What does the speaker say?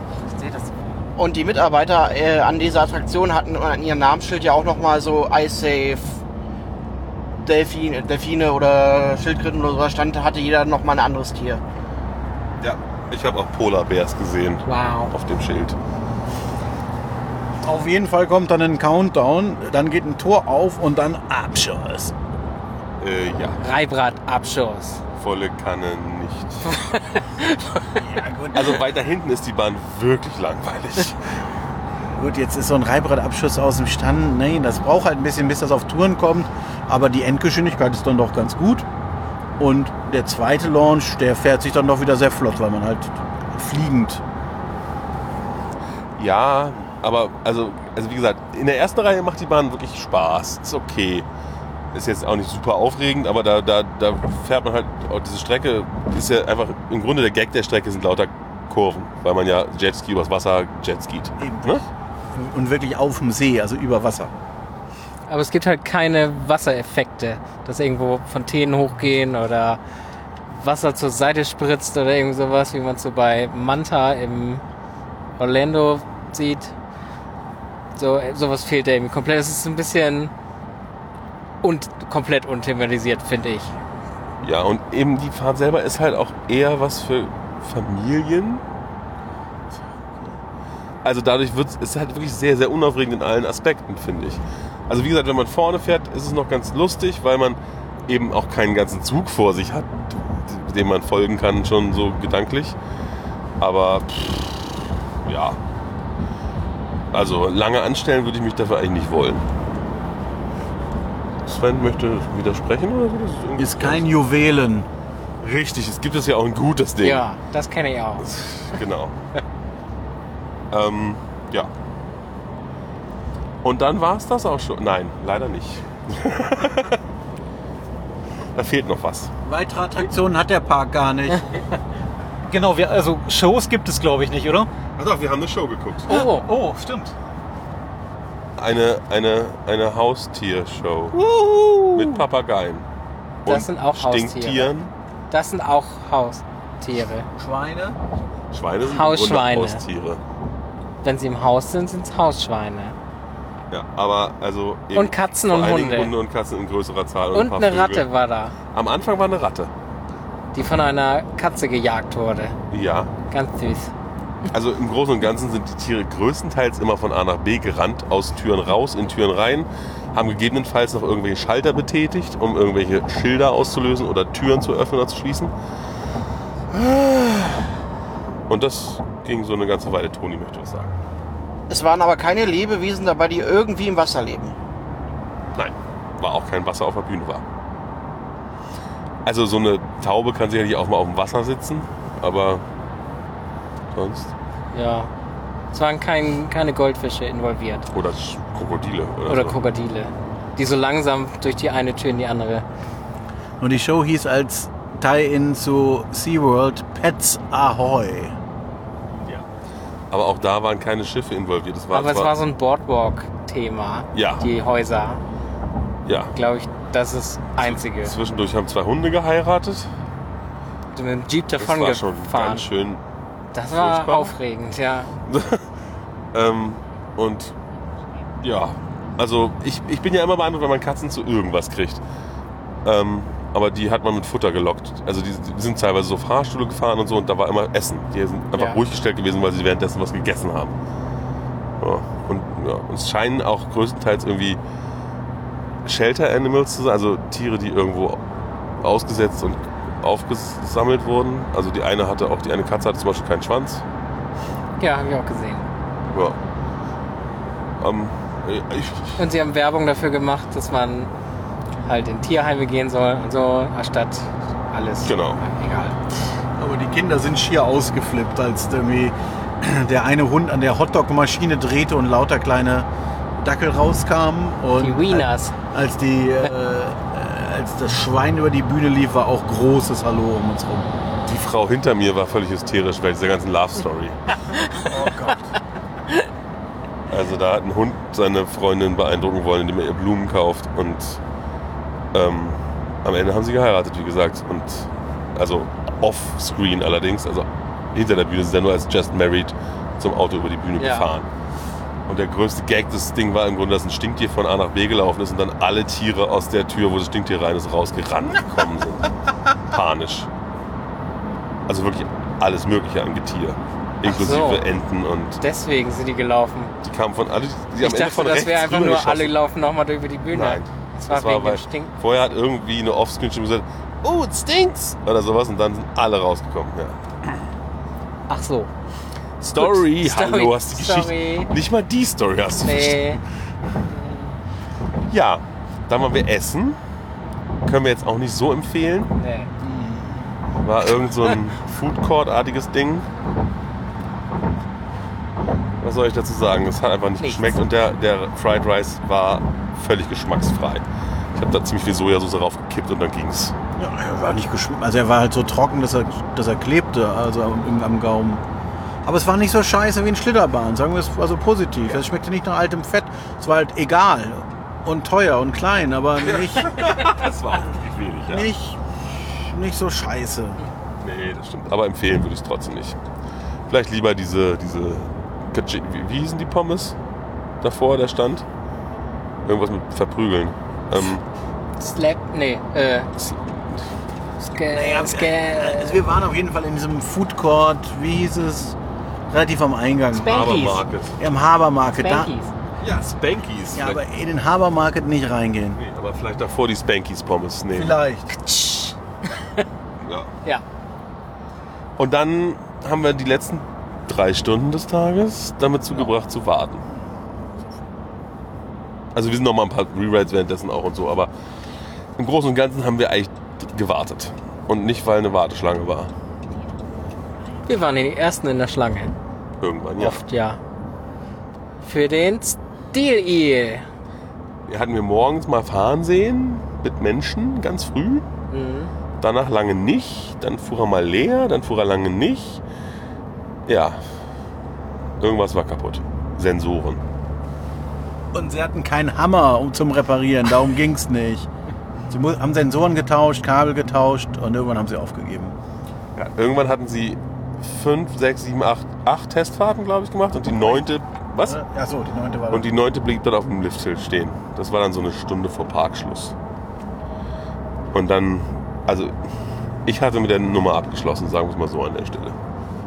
Ich sehe das. Und die Mitarbeiter äh, an dieser Attraktion hatten an ihrem Namensschild ja auch nochmal so I save Delfine, äh, Delfine oder Schildkröten oder so stand, hatte jeder nochmal ein anderes Tier. Ja. Ich habe auch Polarbärs gesehen Wow. auf dem Schild. Auf jeden Fall kommt dann ein Countdown, dann geht ein Tor auf und dann Abschuss. Äh, ja, Reibratabschuss. volle Kanne nicht. Ja gut, Also weiter hinten ist die Bahn wirklich langweilig. gut, jetzt ist so ein Reibradabschuss aus dem Stand. Nein, das braucht halt ein bisschen, bis das auf Touren kommt. Aber die Endgeschwindigkeit ist dann doch ganz gut. Und der zweite Launch, der fährt sich dann doch wieder sehr flott, weil man halt fliegend. Ja, aber also, also wie gesagt, in der ersten Reihe macht die Bahn wirklich Spaß. Ist okay. Ist jetzt auch nicht super aufregend, aber da, da, da fährt man halt, auch diese Strecke ist ja einfach, im Grunde der Gag der Strecke sind lauter Kurven, weil man ja Jetski übers Wasser jetskiet. Eben. Ne? Und wirklich auf dem See, also über Wasser. Aber es gibt halt keine Wassereffekte, dass irgendwo Fontänen hochgehen oder Wasser zur Seite spritzt oder irgend sowas, wie man es so bei Manta im Orlando sieht. So, sowas fehlt da eben komplett. Es ist ein bisschen und komplett unthematisiert, finde ich. Ja, und eben die Fahrt selber ist halt auch eher was für Familien. Also dadurch wird's, ist halt wirklich sehr, sehr unaufregend in allen Aspekten, finde ich. Also wie gesagt, wenn man vorne fährt, ist es noch ganz lustig, weil man eben auch keinen ganzen Zug vor sich hat, dem man folgen kann, schon so gedanklich. Aber pff, ja. Also lange anstellen würde ich mich dafür eigentlich nicht wollen. Sven möchte widersprechen oder so? Das irgendwie- Ist kein Juwelen. Richtig, es gibt es ja auch ein gutes Ding. Ja, das kenne ich auch. Genau. ähm, ja. Und dann war es das auch schon. Nein, leider nicht. da fehlt noch was. Weitere Attraktionen hat der Park gar nicht. Genau, wir, also Shows gibt es glaube ich nicht, oder? Ach doch, wir haben eine Show geguckt. Oh, Oh, stimmt. Eine, eine, eine Haustiershow. Mit Papageien. Das sind auch Haustiere. Stinktieren. das sind auch Haustiere. Schweine. Schweine sind Hausschweine. im Grunde Haustiere. Wenn sie im Haus sind, sind es Hausschweine. Ja, aber also eben Und Katzen vor und allen Dingen Hunde. Hunde und Katzen in größerer Zahl und, ein Und paar eine Vögel. Ratte war da, Am Anfang war eine Ratte. die von einer Katze gejagt wurde. Ja, Ganz süß. Also im Großen und Ganzen sind die Tiere größtenteils immer von A nach B gerannt, aus Türen raus, in Türen rein, haben gegebenenfalls noch irgendwelche Schalter betätigt, um irgendwelche Schilder auszulösen oder Türen zu öffnen oder zu schließen. Und das ging so eine ganze Weile, Toni möchte was sagen. Es waren aber keine Lebewesen dabei, die irgendwie im Wasser leben. Nein, war auch kein Wasser auf der Bühne war. Also so eine Taube kann sicherlich auch mal auf dem Wasser sitzen, aber sonst. Ja. Es waren kein, keine Goldfische involviert. Oder Sch- Krokodile oder, Oder so. Krokodile. Die so langsam durch die eine Tür in die andere. Und die Show hieß als Tie-In zu SeaWorld Pets Ahoy. aber auch da waren keine Schiffe involviert. Es war, Aber es zwar- war so ein Boardwalk-Thema. Ja. Die Häuser. Ja. Glaube ich, das ist das einzige. Zwischendurch haben zwei Hunde geheiratet. Mit dem Jeep Das davon war schon gefahren. ganz schön. Das war furchtbar. aufregend, ja. Ähm, und ja, also ich, ich bin ja immer beeindruckt, wenn man Katzen zu irgendwas kriegt. Ähm, aber die hat man mit Futter gelockt. Also die, die sind teilweise so Fahrstühle gefahren und so und da war immer Essen. Die sind einfach Ja. ruhig gestellt gewesen, weil sie währenddessen was gegessen haben. Ja, und ja, und es scheinen auch größtenteils irgendwie Shelter Animals zu sein, also Tiere, die irgendwo ausgesetzt und aufgesammelt wurden. Also die eine hatte auch, die eine Katze hatte zum Beispiel keinen Schwanz. Ja, habe ich auch gesehen. Ja. Ähm, ich, Und sie haben Werbung dafür gemacht, dass man halt in Tierheime gehen soll und so, anstatt alles. Genau. Egal. Aber die Kinder sind schier ausgeflippt, als irgendwie der eine Hund an der Hotdog-Maschine drehte und lauter kleine Dackel rauskamen. Und Die Wieners. Als, die, äh, als das Schwein über die Bühne lief, war auch großes Hallo um uns rum. die Frau hinter mir war völlig hysterisch bei dieser ganzen Love Story. Oh Gott. Also da hat ein Hund seine Freundin beeindrucken wollen, indem er ihr Blumen kauft und ähm, am Ende haben sie geheiratet, wie gesagt. Und also off-screen allerdings, also hinter der Bühne sind sie nur als Just Married zum Auto über die Bühne Ja. gefahren. Und der größte Gag des Ding war im Grunde, dass ein Stinktier von A nach B gelaufen ist und dann alle Tiere aus der Tür, wo das Stinktier rein ist, rausgerannt gekommen sind. Panisch. Also wirklich alles Mögliche an Getier. Inklusive so. Enten und Deswegen sind die gelaufen. die kamen von alle, die am ich Ende dachte, von das rechts wäre einfach rüber nur geschossen. alle laufen nochmal durch die Bühne. Nein. Das war wegen dem Stinken. Vorher hat irgendwie eine Offscreen-Stimme gesagt, oh, it stinks! Oder sowas und dann sind alle rausgekommen. Ja. Ach so. Story, Story, hallo, hast du die Geschichte. sorry. Nicht mal die Story hast du verstanden. Nee. Ja, dann waren wir essen. Können wir jetzt auch nicht so empfehlen. nee. War irgend so ein Food Court-artiges Ding. Was soll ich dazu sagen? Es hat einfach nicht Nichts. geschmeckt und der, der Fried Rice war völlig geschmacksfrei. Ich habe da ziemlich viel Sojasauce raufgekippt und dann ging's. Ja, er war nicht geschm Also er war halt so trocken, dass er, dass er klebte, also am, am Gaumen. Aber es war nicht so scheiße wie ein Schlitterbahn, sagen wir es war so positiv. Es schmeckte nicht nach altem Fett. Es war halt egal und teuer und klein, aber nicht, Das war auch wirklich wenig, ja. nicht, nicht so scheiße. Nee, das stimmt. Aber empfehlen würde ich es trotzdem nicht. Vielleicht lieber diese, diese, Katschi- wie, wie hießen die Pommes davor, der stand? Irgendwas mit verprügeln. Ähm, Slap. Nee. Äh. Scale. Also Scale. wir waren auf jeden Fall in diesem Food Court, wie hieß es, relativ am Eingang. Spank- Spankies. Habermarket. Im Haber Market. Da, Spankies. Ja, Spankies. ja, aber vielleicht, in den Haber Market nicht reingehen. nee, aber vielleicht davor die Spankies-Pommes nehmen. Vielleicht. Ja. Ja. Und dann haben wir die letzten drei Stunden des Tages damit zugebracht zu warten. Also wir sind noch mal ein paar Rewrites währenddessen auch und so, aber im Großen und Ganzen haben wir eigentlich gewartet. Und nicht, weil eine Warteschlange war. Wir waren die Ersten in der Schlange. Irgendwann, ja. Oft ja. Für den Steel Eel. Hatten wir morgens mal fahren sehen mit Menschen, ganz früh. Mhm. Danach lange nicht. Dann fuhr er mal leer, dann fuhr er lange nicht. Ja. Irgendwas war kaputt. Sensoren. Und sie hatten keinen Hammer um zum Reparieren, darum ging es nicht. Sie mu- haben Sensoren getauscht, Kabel getauscht und irgendwann haben sie aufgegeben. Ja, irgendwann hatten sie fünf, sechs, sieben, acht, acht Testfahrten, glaube ich, gemacht. Und die neunte, was? Achso, die neunte war Und die neunte blieb dann auf dem Liftschild stehen. Das war dann so eine Stunde vor Parkschluss. Und dann, also ich hatte mit der Nummer abgeschlossen, sagen wir es mal so an der Stelle.